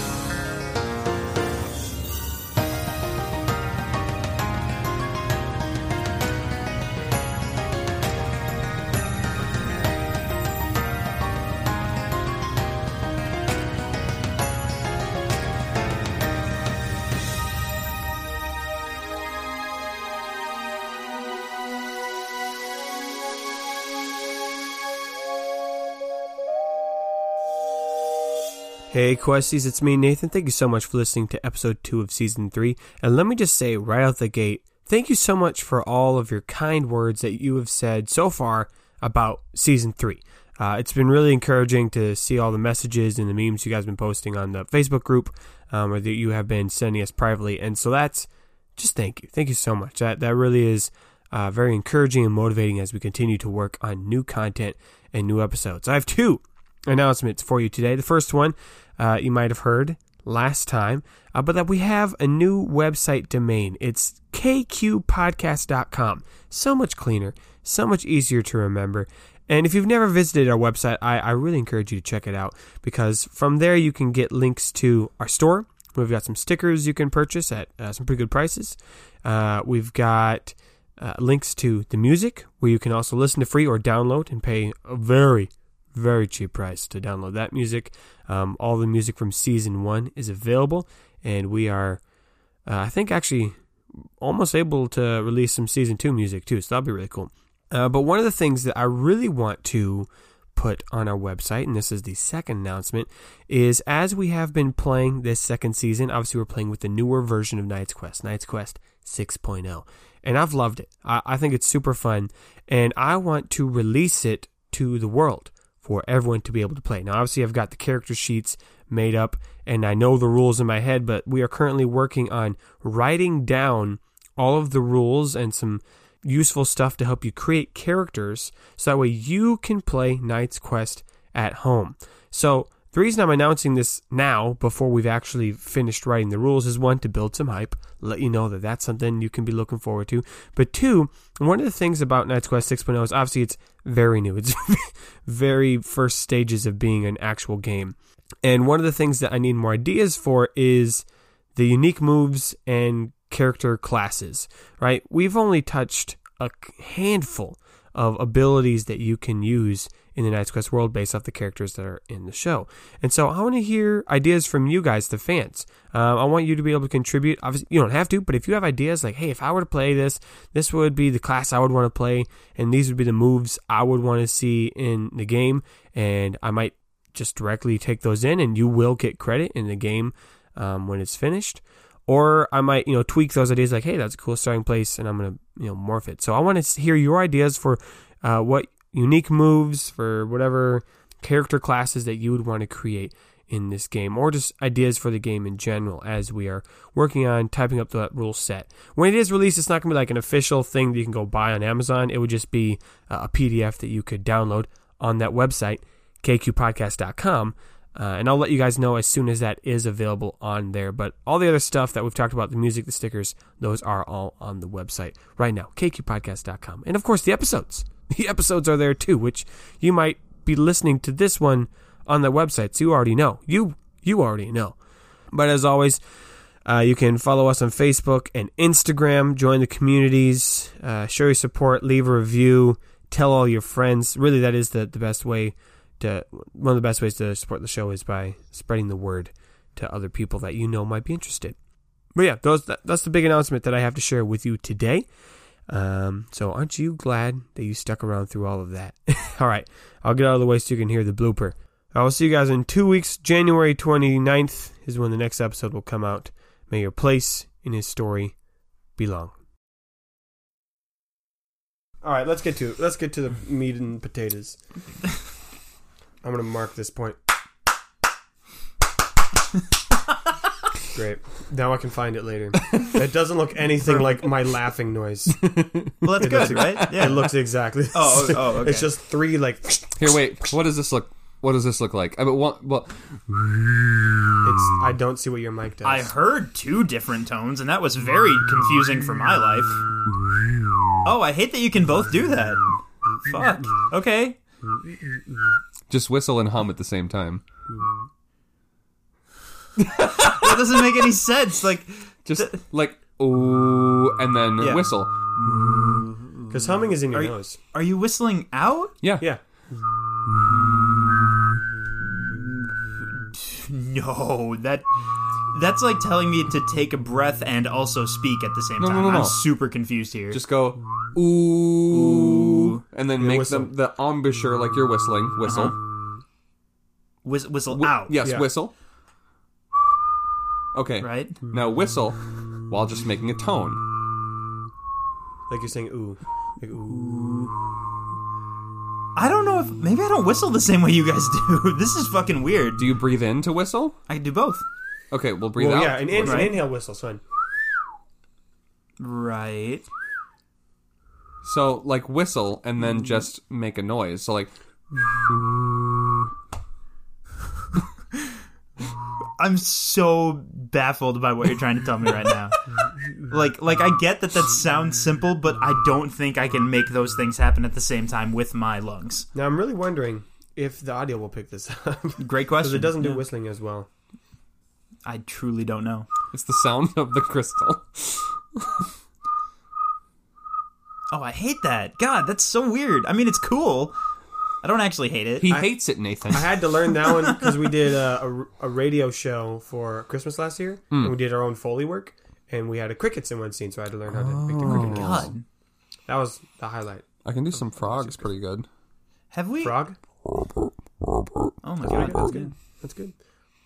Hey, Questies, it's me, Nathan. Thank you so much for listening to episode two of season three. And let me just say right out the gate, thank you so much for all of your kind words that you have said so far about season three. Uh, it's been really encouraging to see all the messages and the memes you guys have been posting on the Facebook group um, or that you have been sending us privately. And so that's just thank you. Thank you so much. That, that really is uh, very encouraging and motivating as we continue to work on new content and new episodes. I have two announcements for you today. The first one uh, you might have heard last time, uh, but that we have a new website domain. It's kqpodcast.com. So much cleaner, so much easier to remember. And if you've never visited our website, I, I really encourage you to check it out because from there you can get links to our store. We've got some stickers you can purchase at uh, some pretty good prices. Uh, we've got uh, links to the music where you can also listen to free or download and pay a very very cheap price to download that music um, all the music from season one is available and we are uh, i think actually almost able to release some season two music too so that'll be really cool uh, but one of the things that i really want to put on our website and this is the second announcement is as we have been playing this second season obviously we're playing with the newer version of knight's quest knight's quest 6.0 and i've loved it i, I think it's super fun and i want to release it to the world for everyone to be able to play. Now, obviously, I've got the character sheets made up and I know the rules in my head, but we are currently working on writing down all of the rules and some useful stuff to help you create characters so that way you can play Knight's Quest at home. So, The reason I'm announcing this now, before we've actually finished writing the rules, is one, to build some hype, let you know that that's something you can be looking forward to. But two, one of the things about Knights Quest 6.0 is obviously it's very new. It's very first stages of being an actual game. And one of the things that I need more ideas for is the unique moves and character classes, right? We've only touched a handful of abilities that you can use in the Knight's Quest world based off the characters that are in the show. And so I want to hear ideas from you guys, the fans. Um, I want you to be able to contribute. Obviously, you don't have to, but if you have ideas like, hey, if I were to play this, this would be the class I would want to play, and these would be the moves I would want to see in the game, and I might just directly take those in, and you will get credit in the game um, when it's finished or I might you know tweak those ideas like hey that's a cool starting place and I'm gonna you know morph it. So I want to hear your ideas for uh, what unique moves for whatever character classes that you would want to create in this game or just ideas for the game in general as we are working on typing up that rule set when it is released it's not going to be like an official thing that you can go buy on amazon it would just be uh, a pdf that you could download on that website kqpodcast.com uh, and I'll let you guys know as soon as that is available on there. But all the other stuff that we've talked about, the music, the stickers, those are all on the website right now, kqpodcast.com. And of course, the episodes. The episodes are there too, which you might be listening to this one on the website, so you already know. You you already know. But as always, uh, you can follow us on Facebook and Instagram. Join the communities. Uh, show your support. Leave a review. Tell all your friends. Really, that is the, the best way to one of the best ways to support the show is by spreading the word to other people that you know might be interested. But yeah, those that, that's the big announcement that I have to share with you today. Um, so aren't you glad that you stuck around through all of that? all right, I'll get out of the way so you can hear the blooper. I will see you guys in two weeks. January 29th is when the next episode will come out. May your place in his story belong. All right, let's get to it. Let's get to the meat and potatoes. I'm gonna mark this point. Great. Now I can find it later. It doesn't look anything like my laughing noise. Well, that's good, right? Yeah. It looks exactly. Oh, oh, oh, okay. It's just three like. It's Here, wait. What does this look? What does this look like? I mean, what? Well, I don't see what your mic does. I heard two different tones, and that was very confusing for my life. Oh, I hate that you can both do that. Fuck. Okay. just whistle and hum at the same time. That doesn't make any sense. Like, Just like oh, and then Yeah. whistle. Because humming is in your you- nose. are you whistling out? Yeah. Yeah. No, that that's like telling me to take a breath and also speak at the same No, no, time. no, no. I'm super confused here. Just go ooh, and then make whistle. Uh-huh. them the embouchure like you're whistling. Whistle. Whis- whistle Wh- out. Yes, Yeah. whistle. Okay. Right? Now whistle while just making a tone. Like you're saying ooh. Like ooh. I don't know if maybe I don't whistle the same way you guys do. this is fucking weird. Do you breathe in to whistle? I can do both. Okay, we'll breathe Well, out. yeah, an, in- an Right. inhale whistle's fine. Right. So like whistle and then just make a noise. So like I'm so baffled by what you're trying to tell me right now. like like I get that that sounds simple, but I don't think I can make those things happen at the same time with my lungs. Now I'm really wondering if the audio will pick this up because Great question. it doesn't do Yeah. whistling as well. I truly don't know. it's the sound of the crystal. Oh, I hate that. God, that's so weird. I mean, it's cool. I don't actually hate it. He hates it, Nathan. I had to learn that one because we did a, a, a radio show for Christmas last year, Hmm. and we did our own foley work, and we had a crickets in one scene, so I had to learn how to make the cricket noise. God. Oh. That was the highlight. I can do some frogs pretty good. Have we? Frog, Oh my god, that's good. that's good.